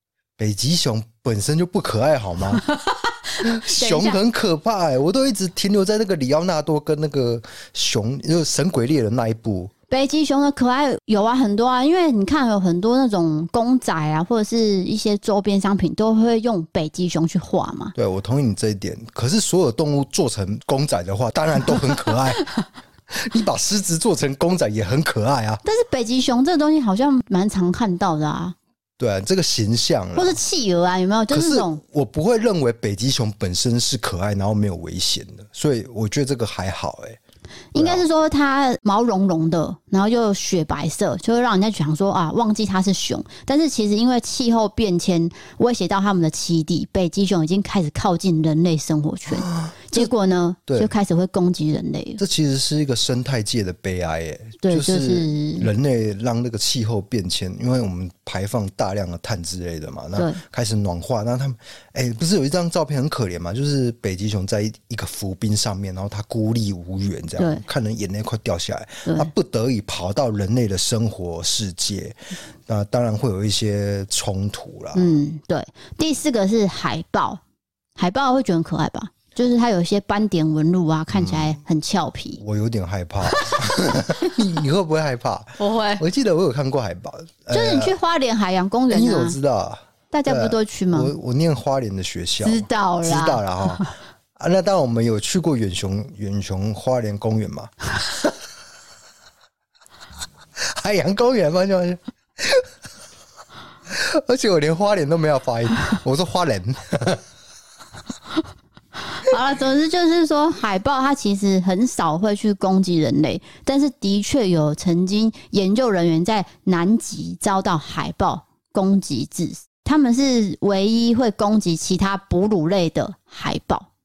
北极熊本身就不可爱，好吗？嗯熊很可怕、哎，我都一直停留在那个里奥纳多跟那个熊，就是《神鬼猎人》那一部。北极熊的可爱有啊，很多啊，因为你看有很多那种公仔啊，或者是一些周边商品都会用北极熊去画嘛。对，我同意你这一点。可是所有动物做成公仔的话，当然都很可爱。 你把狮子做成公仔也很可爱啊，但是北极熊这个东西好像蛮常看到的啊，对啊，这个形象啦。或是企鹅啊，有没有？就可是是那种我不会认为北极熊本身是可爱，然后没有危险的，所以我觉得这个还好、哎，应该是说它毛茸茸的，然后又有雪白色，就会让人家想说啊，忘记它是熊。但是其实因为气候变迁威胁到它们的栖地，北极熊已经开始靠近人类生活圈，结果呢，啊对就开始会攻击人类了。这其实是一个生态界的悲哀、哎，对就就是是人类让那个气候变迁，因为我们排放大量的碳之类的嘛，那对开始暖化，那他们，哎、不是有一张照片很可怜嘛，就是北极熊在一一个浮冰上面，然后它孤立无援，这对样看人眼泪快掉下来，对它不得已跑到人类的生活世界，那当然会有一些冲突啦，嗯，对。第四个是海豹，海豹会觉得很可爱吧？就是它有一些斑点纹路啊，看起来很俏皮。我有点害怕， 你你会不会害怕？我会，我记得我有看过海报，就是你去花莲海洋公园你怎么啊，知道啊？大家不是都去吗？我我念花莲的学校，知道啦，知道 了哈。啊，那当然我们有去过远雄远雄花莲公园嘛， 海洋公园嘛，就。 而且我连花莲都没有发音，我说花莲， 好了，总之就是说，海豹它其实很少会去攻击人类，但是的确有曾经研究人员在南极遭到海豹攻击致死，他们是唯一会攻击其他哺乳类的海豹。